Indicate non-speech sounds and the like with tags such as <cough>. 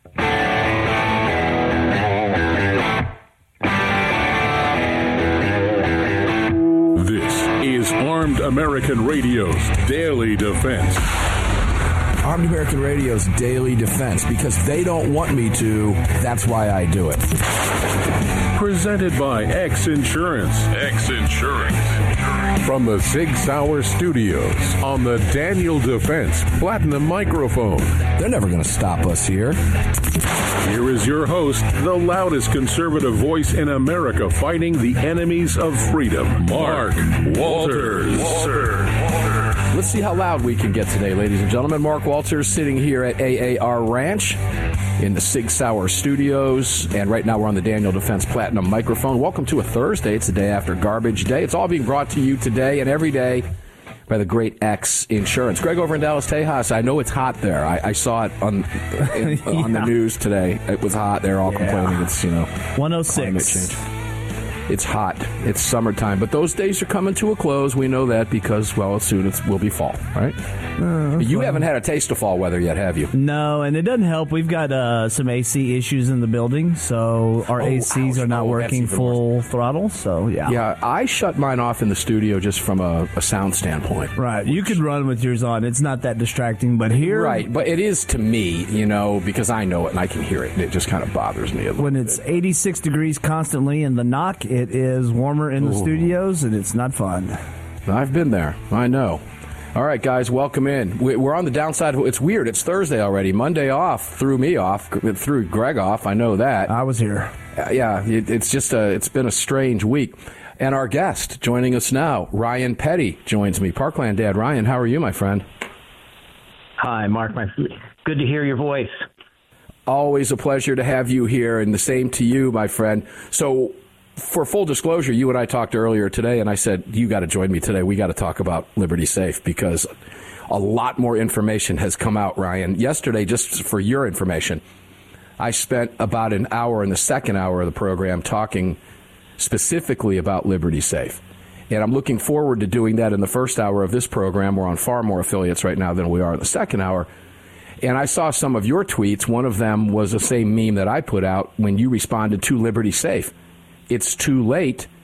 Armed American Radio's Daily Defense. Armed American Radio's Daily Defense because they don't want me to. That's why I do it. Presented by X Insurance. X Insurance. From the Sig Sauer Studios on the Daniel Defense Platinum Microphone. They're never going to stop us here. Here is your host, the loudest conservative voice in America fighting the enemies of freedom, Mark Walters. Let's see how loud we can get today, ladies and gentlemen. Mark Walters sitting here at AAR Ranch in the Sig Sauer Studios. And right now we're on the Daniel Defense Platinum microphone. Welcome to a Thursday. It's the day after Garbage Day. It's all being brought to you today and every day by the great X Insurance. Greg over in Dallas, Tejas, I know it's hot there. I, I saw it on in, yeah. <laughs> on the news today. It was hot. They're all yeah. complaining it's, you know, 106. It's hot. It's summertime, but those days are coming to a close. We know that because, well, soon it will be fall, right? Uh, you haven't had a taste of fall weather yet, have you? No, and it doesn't help. We've got uh, some AC issues in the building, so our oh, ACs ouch. are not oh, working full worse. throttle. So yeah, yeah. I shut mine off in the studio just from a, a sound standpoint. Right. You could run with yours on. It's not that distracting, but here, right. But it is to me, you know, because I know it and I can hear it. And it just kind of bothers me a little. When bit. it's 86 degrees constantly and the knock, it is warmer in the Ooh. studios, and it's not fun. I've been there. I know. All right, guys, welcome in. We're on the downside. It's weird. It's Thursday already. Monday off threw me off. Threw Greg off. I know that. I was here. Uh, yeah, it, it's just a. It's been a strange week. And our guest joining us now, Ryan Petty, joins me. Parkland Dad, Ryan, how are you, my friend? Hi, Mark. My good to hear your voice. Always a pleasure to have you here, and the same to you, my friend. So, for full disclosure, you and I talked earlier today, and I said, You got to join me today. We got to talk about Liberty Safe because a lot more information has come out, Ryan. Yesterday, just for your information, I spent about an hour in the second hour of the program talking specifically about Liberty Safe. And I'm looking forward to doing that in the first hour of this program. We're on far more affiliates right now than we are in the second hour. And I saw some of your tweets. One of them was the same meme that I put out when you responded to Liberty Safe it's too late.